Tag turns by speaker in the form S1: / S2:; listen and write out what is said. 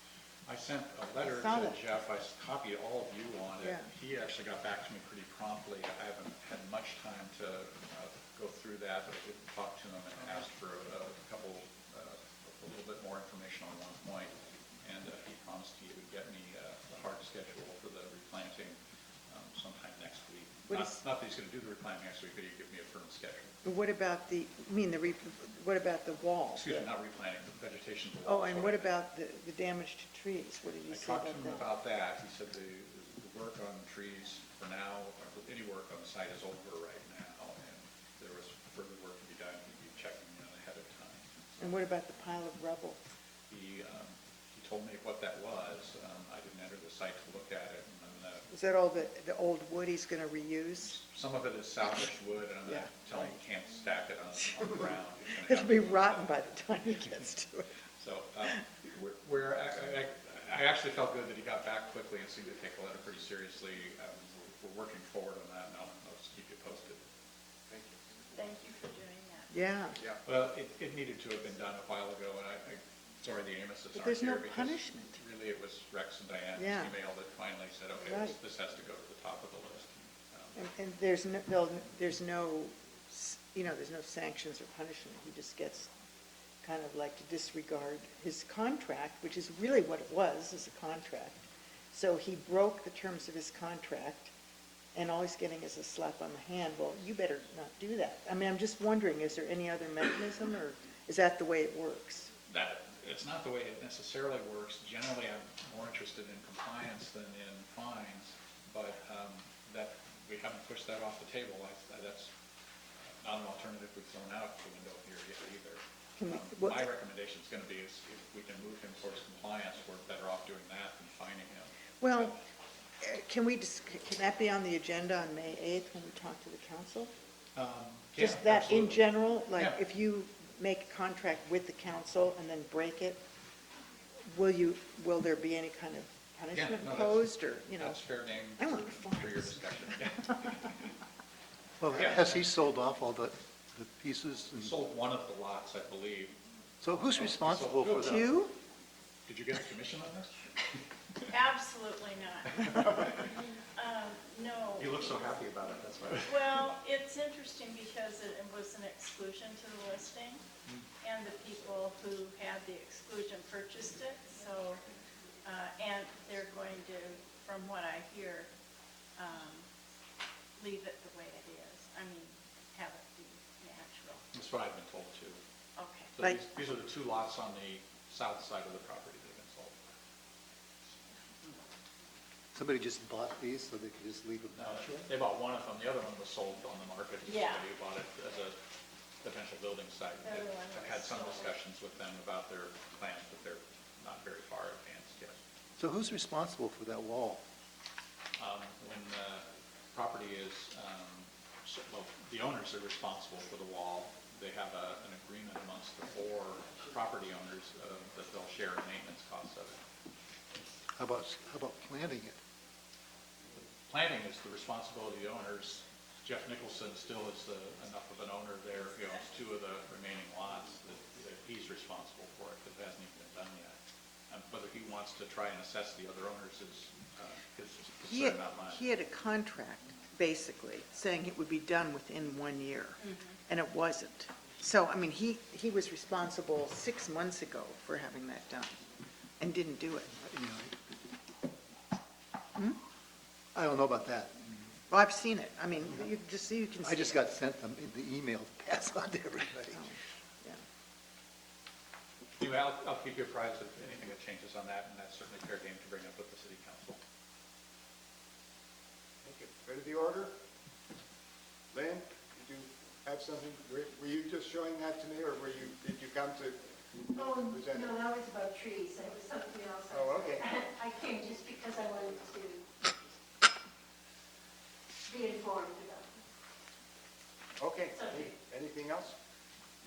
S1: I sent a letter
S2: I saw
S1: to
S2: that.
S1: Jeff, I s- copied all of you on it.
S2: Yeah.
S1: He actually got back to me pretty promptly. I haven't had much time to uh, go through that, but I did talk to him and asked for a a couple, uh, a little bit more information on one point. And uh, he promised he would get me uh, the hard schedule for the replanting um, sometime next week.
S2: What
S1: Not
S2: is-
S1: not that he's going to do the replanting next week, but he'd give me a firm schedule.
S2: But what about the, I mean, the, re- what about the wall?
S1: Excuse me, not replanting, the vegetation.
S2: Oh, and what
S1: sorry.
S2: about the, the damage to trees? What did you
S1: I
S2: say
S1: talked to him
S2: about that?
S1: about that, he said the, the work on trees for now, or any work on the site is over right now, and there was further work to be done, he'd be checking in ahead of time.
S2: And what about the pile of rubble?
S1: He, um, he told me what that was, um, I didn't enter the site to look at it, and I'm gonna,
S2: Is that all the, the old wood he's gonna reuse?
S1: some of it is salvaged wood, and
S2: Yeah,
S1: I'm gonna tell him you can't stack it on, on the ground. It's gonna
S2: It'll be
S1: have to-
S2: rotten by the time he gets to it.
S1: So, um, we're- we're, I, I, I actually felt good that he got back quickly and seemed to take the letter pretty seriously. Um, we're- We're working forward on that, and I'll, I'll just keep you posted.
S3: Thank you.
S4: Thank you for doing that.
S2: Yeah,
S3: Yeah,
S1: Well, it, it needed to have been done a while ago, and I, I, sorry the Amoses
S2: But
S1: aren't
S2: there's no
S1: here. because
S2: punishment.
S1: Really, it was Rex and Diane's
S2: Yeah.
S1: email that finally said, okay, this,
S2: Right.
S1: this has to go to the top of the list. Um,
S2: and, and there's no, there'll- there's no, s- you know, there's no sanctions or punishment. He just gets kind of like to disregard his contract, which is really what it was, is a contract. So he broke the terms of his contract, and all he's getting is a slap on the hand. Well, you better not do that. I mean, I'm just wondering, is there any other mechanism, or is that the way it works?
S1: That, it's not the way it necessarily works. Generally, I'm more interested in compliance than in fines, but, um, that, we haven't pushed that off the table. I- That's not an alternative we've thrown out the window here yet either.
S2: Can we-
S1: Um,
S2: what-
S1: My recommendation's gonna be is if we can move him towards compliance, we're better off doing that than fining him.
S2: Well, uh, can we, dis- can that be on the agenda on May 8th when we talk to the council?
S1: Yeah,
S2: Just that in
S1: absolutely.
S2: general, like
S1: Yeah.
S2: if you make a contract with the council and then break it, will you, will there be any kind of
S1: Yeah,
S2: punishment
S1: no, that's-
S2: imposed or, you know?
S1: That's fair game
S2: I want
S1: for for your
S2: fines.
S1: discussion.
S5: Well,
S1: Yeah.
S5: has he sold off all the, the pieces?
S1: We
S5: and-
S1: Sold one of the lots, I believe.
S5: So who's responsible for that?
S2: Two?
S1: Did you get a commission on this?
S4: Absolutely not. Um, No.
S1: You look so happy about it, that's why.
S4: Well, it's interesting because it was an exclusion to the listing, and the people who had the exclusion purchased it, so, uh, and they're going to, from what I hear, um, leave it the way it is. I mean, have it be natural.
S1: That's what I've been told too.
S4: Okay.
S1: So
S2: Like-
S1: these, these are the two lots on the south side of the property that have been sold.
S5: Somebody just bought these so they could just leave them
S1: No,
S5: out?
S1: They bought one of them, the other one was sold on the market. to
S4: Yeah.
S1: Somebody who bought it as a potential building site.
S4: The other one
S1: I've had
S4: was
S1: some
S4: sold.
S1: discussions with them about their plans, but they're not very far advanced yet.
S5: So who's responsible for that wall?
S1: Um, When the property is, um, so- well, the owners are responsible for the wall. They have a, an agreement amongst the four property owners uh, that they'll share in maintenance costs of it.
S5: How about, how about planting it?
S1: planning is the responsibility of the owners. Jeff Nicholson still is the, enough of an owner there, he owns two of the remaining lots, that, that he's responsible for it, because it hasn't even been done yet. Um, Whether he wants to try and assess the other owners is, uh, his
S2: He had,
S1: concern, not mine.
S2: he had a contract, basically, saying it would be done within one year, and it wasn't. So, I mean, he, he was responsible six months ago for having that done, and didn't do it.
S5: You
S2: Hmm?
S5: know? I don't know about that.
S2: Well, I've seen it, I mean, you just, you can see
S5: I just
S2: it.
S5: got sent them, the email to pass on to everybody.
S2: Oh, yeah.
S1: Anyway, I'll, I'll keep you apprised of anything that changes on that, and that's certainly fair game to bring up with the city council.
S3: thank you. Ready the order? Lynn, did you have something, were were you just showing that to me, or were you, did you come to
S6: Oh,
S3: present it?
S6: no, that was about trees, that was something else.
S3: Oh, okay.
S6: I came just because I wanted to be informed about it.
S3: Okay, any- anything else?